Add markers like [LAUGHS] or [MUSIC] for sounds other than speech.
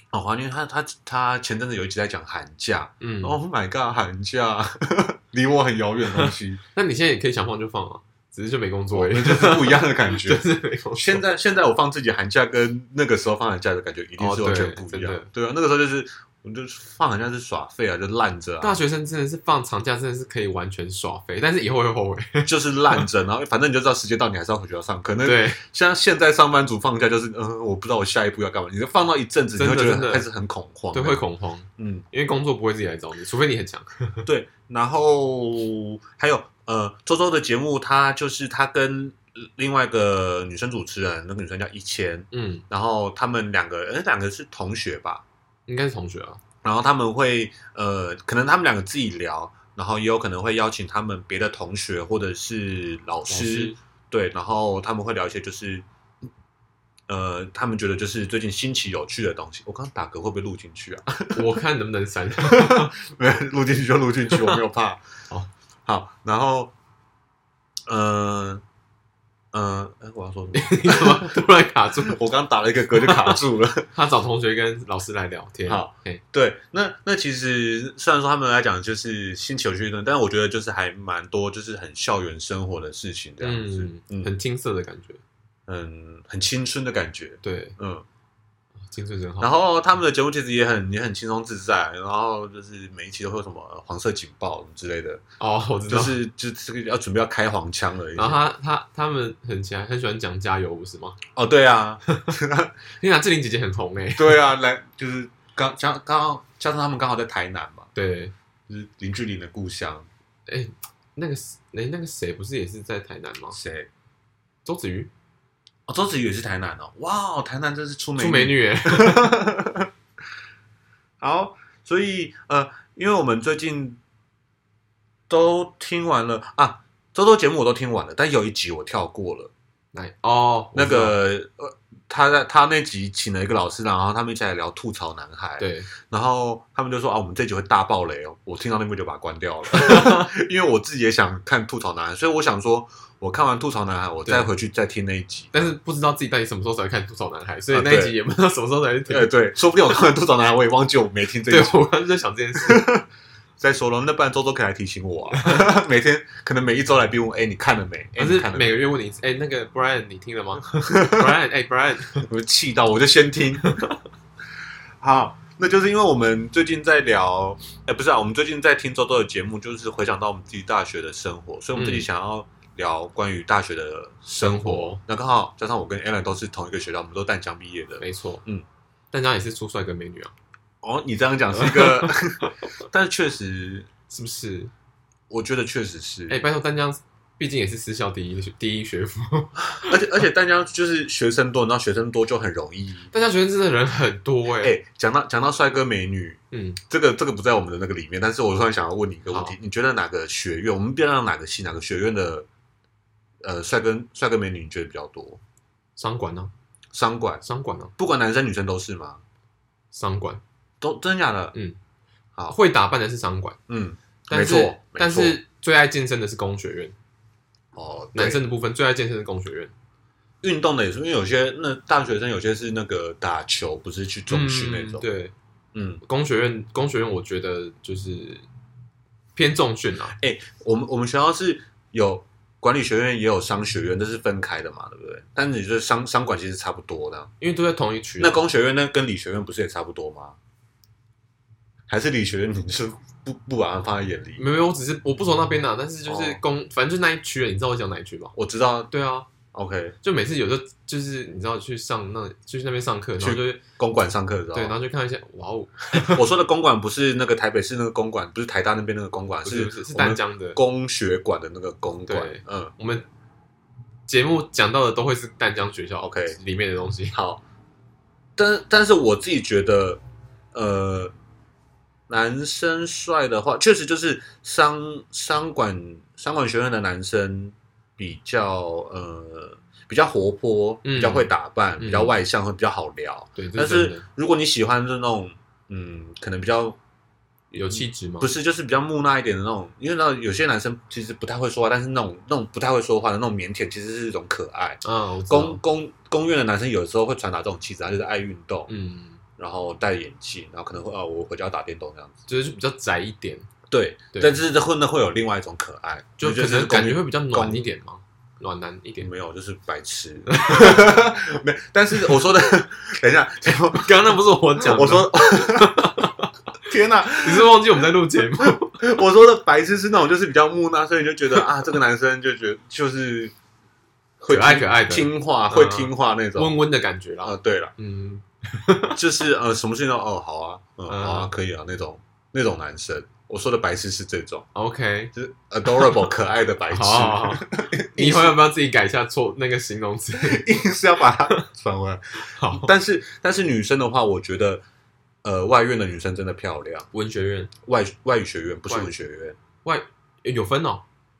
哦，黄俊他他他前阵子有一集在讲寒假、嗯， o h my god，寒假 [LAUGHS] 离我很遥远的东西，那你现在也可以想放就放啊，只是就没工作我而已们，哦就是不一样的感 [LAUGHS] 就觉。是没工作。 [LAUGHS] 现在现在我放自己寒假跟那个时候放寒假的感觉一定是哦完全对不一真样，的对啊，那个时候就是我们就是放寒假是耍废啊，就烂着大啊，学生真的是放长假，真的是可以完全耍废，但是以后会后悔。 [LAUGHS] 就是烂着，然后反正你就知道时间到，你还是要回学校上课。那对，像现在上班族放假就是，嗯，我不知道我下一步要干嘛，你就放到一阵子，你会真的觉得真的很开始很恐慌，对，会，恐嗯慌，嗯。因为工作不会自己来找你，除非你很强。对，然后还有呃，周周的节目，他就是他跟另外一个女生主持人，那个女生叫一千，嗯，然后他们两个，呃，两个是同学吧，应该是同学啊。然后他们会呃，可能他们两个自己聊，然后也有可能会邀请他们别的同学或者是老老师，师对，然后他们会聊一些就是。呃，他们觉得就是最近新奇有趣的东西。我刚刚打嗝会不会录进去啊？ [LAUGHS] 我看能不能删。没有录进去就录 [LAUGHS] 进去，我没有怕。好，好，然后，呃，嗯、呃，我要说什么？ [LAUGHS] 你怎么突然卡住？我刚打了一个嗝就卡住了。他找同学跟老师来聊天。好嘿，对，那那其实虽然说他们来讲就是新奇有趣的，但是我觉得就是还蛮多，就是很校园生活的事情这样子，嗯，嗯很青涩的感觉。嗯，很青春的感觉，对，嗯。青春真好。然后他们的节目其实也很也很轻松自在，然后就是每一期都会有什么呃黄色警报之类的，哦，我知就道。啊是就这个要准备要开黄腔了已经。然后他他他们很喜欢很喜欢讲加油，不是吗？哦，对 [LAUGHS] 啊，天啊，志玲姐姐很红哎。对啊，来就是刚加刚好加上他们刚好在台南嘛，对，就是林志玲的故乡，哎，那个哎那个谁不是也是在台南吗？谁？周子瑜，哦，周子瑜也是台南哦，哇哦，台南真是出美出美。女哎。好，所以呃，因为我们最近都听完了啊，周周节目我都听完了，但有一集我跳过了， [LAUGHS] 来哦，我那知道个呃，他在他那集请了一个老师，然后他们一起来聊吐槽男孩，，对，然后他们就说啊，我们这集会大爆雷哦，我听到那边就把它关 [LAUGHS] 掉了，因为我自己也想看吐槽男孩，所以我想说，我看完吐槽男孩，我再对回去再听那一集。但是不知道自己到底什么时候才会看《吐槽男孩》，所以啊那一对集也不知道什么时候才会听呃，。对，说不定我看完吐槽男孩，我也忘记我没听这一对集。，我刚刚就在想这件事。再说了，那不然周周可以来提醒我 [LAUGHS] 啊， [LAUGHS] 每天可能每一周来逼问，哎、你看了没？可哎、你是看了没？每个月问你一次，哎，那个 Brian 你听了 [LAUGHS] 吗？Brian，哎，Brian，我就气到我就先听。 [LAUGHS] 好，那就是因为我们最近在聊，哎、不是啊，我们最近在听周周的节目，就是回想到我们自己大学的生活，所以我们自己嗯想要聊关于大学的生生活。活那刚好加上我跟 Alan 都是同一个学校，我们都淡江毕业的。没错，嗯，但这样也是出帅哥美女啊，哦，你这样讲是一 [LAUGHS] 个，但是确实，是不是？我觉得确实是。哎，拜托，丹江毕竟也是私校第一学第一学府，而且而且淡江就是学生多，然后学生多就很容易。丹江学生真的人很多哎、哎、讲到讲到帅哥美女，嗯，这个这个不在我们的那个里面，但是我突然想要问你一个问题好：你觉得哪个学院，我们变到哪个系、哪个学院的呃帅哥帅哥美女你觉得比较多？商管呢、商管啊，，商管呢、啊，不管男生女生都是吗？商管都真假的？嗯，好，会打扮的是商管，嗯，但是没错没但错是最爱健身的是工学院，哦，对男生的部分最爱健身的是工学院，运动的也是，因为有些那大学生有些是那个打球，不是去中训那种嗯，对，嗯。工学院工学院我觉得就是偏重训啊，哎、我们我们学校是有管理学院，也有商学院，这是分开的嘛，对不对？但你觉得商商管其实差不多的。因为都在同一区、啊，那工学院那跟理学院不是也差不多吗？还是理学院你是不不把它放在眼里？没有没有，我只是我不从那边啊，但是就是哦工，反正就那一区，啊你知道我讲哪一区吧？我知道对啊， ，OK，就每次有时候就是你知道去上那去那边上课，然后去就会公馆上课的时候，对，然后就看一下，哇哦，我说的公馆不是那个台北市那个公馆，不是台大那边那个公馆，不是不是是我们淡江的工学馆的那个公对馆。嗯，我们节目讲到的都会是淡江学校 OK 里面的东西。好，但但是我自己觉得，呃，男生帅的话，确实就是商商管商管学院的男生比较呃比较活泼，嗯比较会打扮，嗯比较外向，会比较好聊。对，这但是真是的如果你喜欢是那种嗯，可能比较有气质吗？不是，就是比较木讷一点的那种，因为那有些男生其实不太会说话，但是那种那种不太会说话的那种腼腆，其实是一种可爱。啊，我知道公公公院的男生有时候会传达这种气质，啊他就是爱运动，嗯，然后戴眼镜，然后可能会啊，我回家打电动这样子。就是比较窄一点，对，对但是这会那会有另外一种可爱，就我觉可得这是能感觉会比较暖公一点嘛，暖男一点。没有，就是 [LAUGHS] 白痴。没，但是我说的， [LAUGHS] 等一下，我刚刚那不是我讲的，我说， [LAUGHS] 天哪、你是忘记我们在录 [LAUGHS] 节目？我说的白痴是那种就是比较木讷，所以就觉得啊，这个男生就觉得就是会可爱听可爱的听话，嗯会听话那种。温温的感觉啦啊，。对了，嗯，就是呃，什么事情都哦，好啊，嗯，嗯好啊，可以啊，那种那种男生，我说的白痴是这种， OK，就是 [LAUGHS] adorable 可爱的白痴，好好 [LAUGHS] 好，你以后要不要自己改一下错那个形容词？硬是要把它 [LAUGHS] 转回来。好，但是但是女生的话，我觉得呃，外院的女生真的漂亮，文学院外外语学院不是外文学院。外诶有分哦，